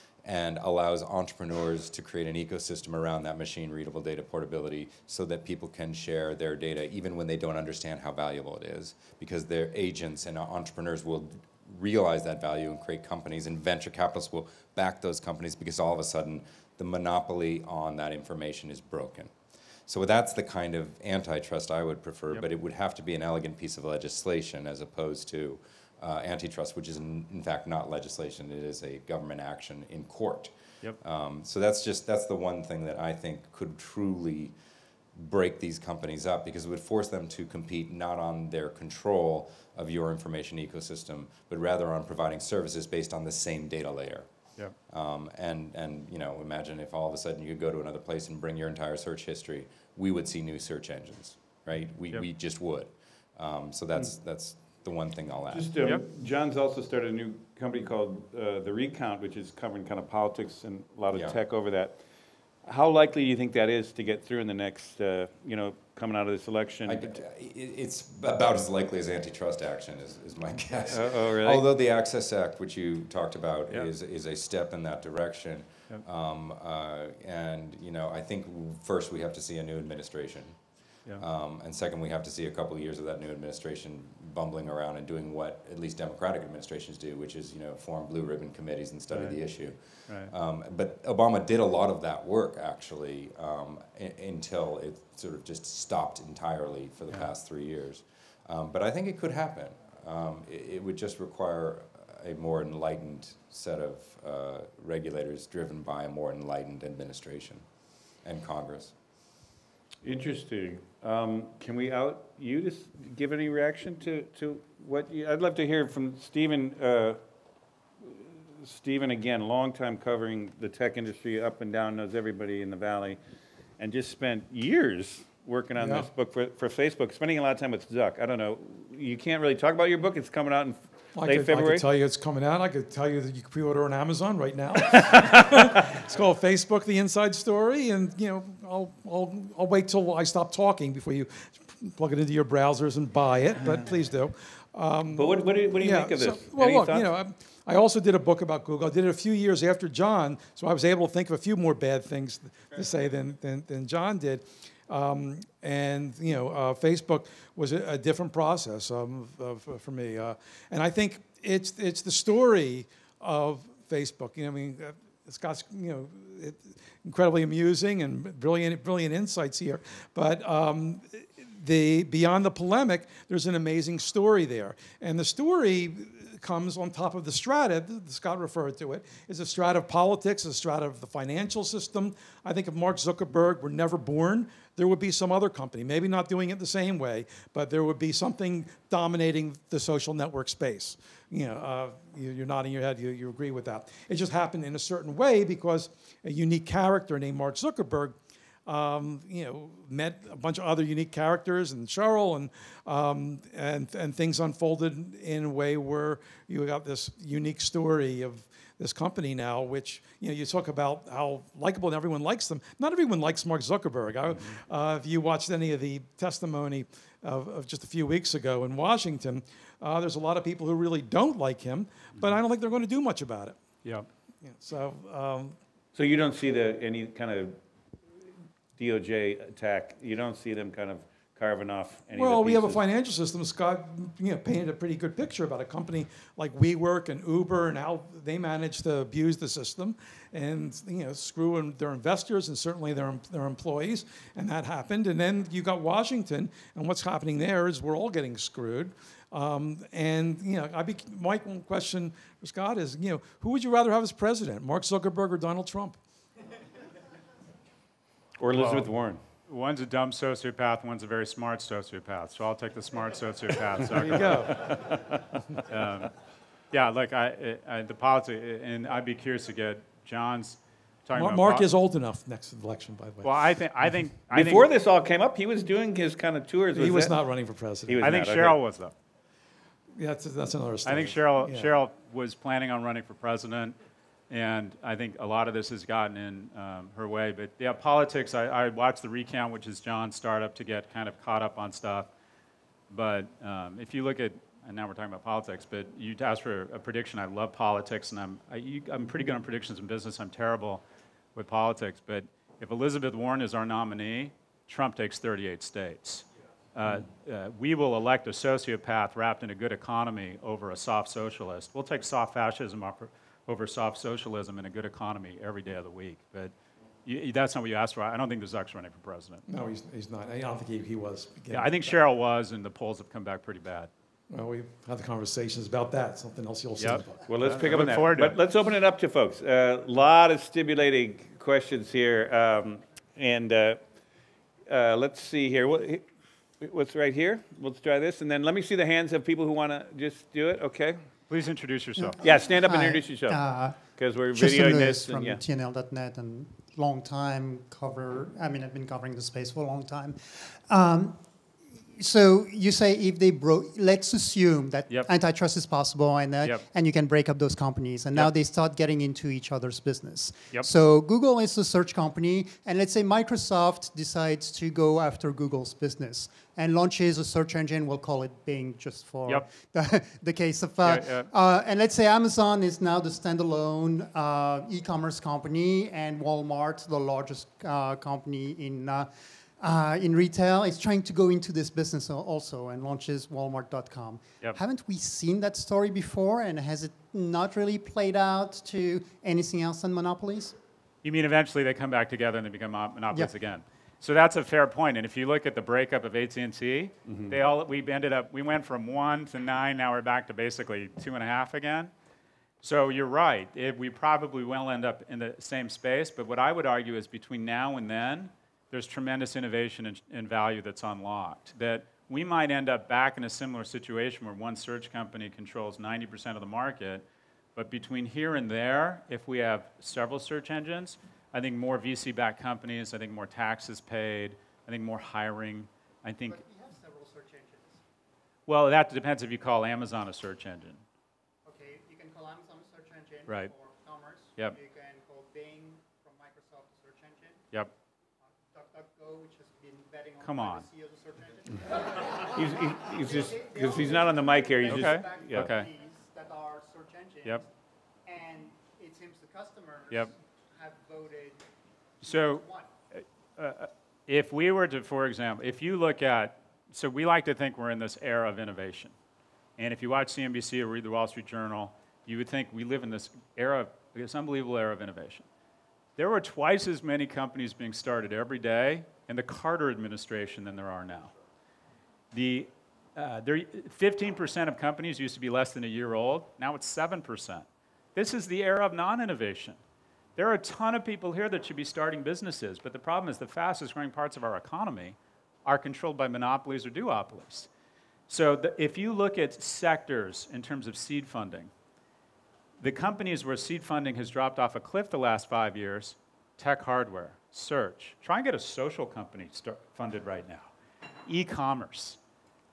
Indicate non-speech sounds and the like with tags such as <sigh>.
and allows entrepreneurs to create an ecosystem around that machine readable data portability so that people can share their data even when they don't understand how valuable it is because their agents and entrepreneurs will realize that value and create companies and venture capitalists will back those companies because all of a sudden the monopoly on that information is broken. So that's the kind of antitrust I would prefer, Yep. but it would have to be an elegant piece of legislation as opposed to uh, antitrust, which is in, in fact not legislation, it is a government action in court. Yep. Um, so that's just, that's the one thing that I think could truly break these companies up because it would force them to compete not on their control of your information ecosystem, but rather on providing services based on the same data layer. Yep. Um, and, and, you know, imagine if all of a sudden you could go to another place and bring your entire search history, we would see new search engines, right? We, Yep. we just would. Um, so that's, that's the one thing I'll add. Just, um, Yep. John's also started a new company called uh, The Recount, which is covering kind of politics and a lot of Yeah. tech over that. How likely do you think that is to get through in the next, uh, you know, coming out of this election? I, it's about as likely as antitrust action is, is my <laughs> guess. Uh, oh, really? Although the Access Act, which you talked about, Yeah. is, is a step in that direction. Yep. Um, uh, and, you know, I think first we have to see a new administration. Yeah. Um, and second, we have to see a couple of years of that new administration bumbling around and doing what at least Democratic administrations do, which is, you know, form blue ribbon committees and study Right. the issue. Right. Um, but Obama did a lot of that work actually um, i- until it sort of just stopped entirely for the Yeah. past three years. Um, but I think it could happen. Um, it, it would just require a more enlightened set of uh, regulators driven by a more enlightened administration and Congress. Interesting. Um, Can we out you to give any reaction to, to what you, I'd love to hear from Steven, uh, Steven, again, long time covering the tech industry up and down, knows everybody in the valley, and just spent years working on Yeah. this book for, for Facebook, spending a lot of time with Zuck. I don't know, you can't really talk about your book, it's coming out in I late could, I could tell you it's coming out. I could tell you that you can pre-order on Amazon right now. <laughs> it's called Facebook: The Inside Story, and you know, I'll, I'll, I'll wait till I stop talking before you plug it into your browsers and buy it. But <laughs> please do. Um, But what, what do you, what do you think of so- this? well, Any look, thoughts? you know, I, I also did a book about Google. I did it a few years after John, so I was able to think of a few more bad things to say than, than, than John did. Um, and you know, uh, Facebook was a, a different process um, of, of, for me. Uh, and I think it's it's the story of Facebook. You know, I mean, uh, it's got you know, it, incredibly amusing and brilliant brilliant insights here. But um, the beyond the polemic, there's an amazing story there, and the story comes on top of the strata. Scott referred to it. Is a strata of politics, a strata of the financial system. I think if Mark Zuckerberg were never born, there would be some other company, maybe not doing it the same way, but there would be something dominating the social network space. You know, uh, you, you're nodding your head. You, you agree with that. It just happened in a certain way because a unique character named Mark Zuckerberg um, you know, met a bunch of other unique characters and Sheryl and, um, and, and things unfolded in a way where you got this unique story of this company now, which, you know, you talk about how likable and everyone likes them. Not everyone likes Mark Zuckerberg. I, uh, if you watched any of the testimony of, of just a few weeks ago in Washington, uh, there's a lot of people who really don't like him, but I don't think they're going to do much about it. Yep. Yeah, so, um, So you don't see the, any kind of DOJ attack, you don't see them kind of carving off any Well, we have a financial system. Scott, you know, painted a pretty good picture about a company like WeWork and Uber and how they managed to abuse the system and you know screw in their investors and certainly their their employees, and that happened. And then you got Washington, and what's happening there is we're all getting screwed. Um, and you know, I be, my question for Scott is, you know, who would you rather have as president, Mark Zuckerberg or Donald Trump? Or Elizabeth Warren? One's a dumb sociopath, one's a very smart sociopath. So I'll take the smart sociopath. There you go. um, yeah, look, I, I, the politics, and I'd be curious to get John's talking Mark, about. Mark is old enough next election, by the way. Well, I think, I think, I Before think, this all came up, he was doing his kind of tours. he was that- not running for president. I think not, Sheryl okay. was though. yeah, that's, that's another I think Sheryl, Yeah. Sheryl was planning on running for president, and I think a lot of this has gotten in um, her way. But yeah, politics. I, I watched the recount, which is John's startup, to get kind of caught up on stuff. But um, if you look at, and now we're talking about politics, but you asked for a prediction. I love politics, and I'm I, you, I'm pretty good on predictions in business. I'm terrible with politics. But if Elizabeth Warren is our nominee, Trump takes 38 states. Uh, uh, we will elect a sociopath wrapped in a good economy over a soft socialist. We'll take soft fascism over, over soft socialism and a good economy every day of the week. But you, you- that's not what you asked for. I don't think the Zuck's running for president. No, he's, he's not. I don't think he, he was. Yeah, I think Sheryl was, and the polls have come back pretty bad. Well, we've had the conversations about that. Something else you'll see. Yep. about. Well, let's Uh, pick up on that. forward But let's open it up to folks. A lot of stimulating questions here. Um, and uh, uh, let's see here. What, what's right here? Let's try this. And then let me see the hands of people who want to just do it. Okay. Please introduce yourself. Yeah, stand up and Hi, introduce yourself. uh, Because we're Tristan videoing Lewis this. And, from yeah. TNL.net and long time cover. I mean, I've been covering the space for a long time. Um, so you say if they broke, let's assume that Yep. antitrust is possible and uh, Yep. and you can break up those companies, and now Yep. they start getting into each other's business. So Google is a search company, and let's say Microsoft decides to go after Google's business and launches a search engine. We'll call it Bing, just for the, <laughs> the case of. Uh, Yeah, yeah. uh, and let's say Amazon is now the standalone uh, e-commerce company, and Walmart, the largest uh, company in uh, in retail, is trying to go into this business also and launches Walmart.com. Yep. Haven't we seen that story before? And has it not really played out to anything else than monopolies? You mean eventually they come back together and they become mon- monopolies Yeah. again? So that's a fair point. And if you look at the breakup of AT&T, Mm-hmm. they all we ended up we went from one to nine. Now we're back to basically two and a half again. So you're right. It, we probably will end up in the same space. But what I would argue is between now and then, there's tremendous innovation and, and value that's unlocked. That we might end up back in a similar situation where one search company controls 90% of the market. But between here and there, if we have several search engines, I think more VC-backed companies, I think more taxes paid, I think more hiring, I think. we have several search engines. Well, that depends if you call Amazon a search engine. Okay, you can call Amazon a search engine Right. for commerce. Yep. You can call Bing from Microsoft a search engine. Yep. DuckDuckGo, which has been betting on Come on. privacy as a search engine. He's, he- he's just, because he's not on the mic here. He's Okay. just, yeah. Okay. companies That are search engines. Yep. And it seems the customers Yep. have voted So one. Uh, uh, if we were to, for example, if you look at, so we like to think we're in this era of innovation. And if you watch CNBC or read the Wall Street Journal, you would think we live in this era, of this unbelievable era of innovation. There were twice as many companies being started every day in the Carter administration than there are now. The, uh, there, 15% of companies used to be less than a year old. Now it's 7%. This is the era of non innovation. There are a ton of people here that should be starting businesses, but the problem is the fastest growing parts of our economy are controlled by monopolies or duopolies. So the, if you look at sectors in terms of seed funding, the companies where seed funding has dropped off a cliff the last five years, tech hardware, search. Try and get a social company start, funded right now. E-commerce.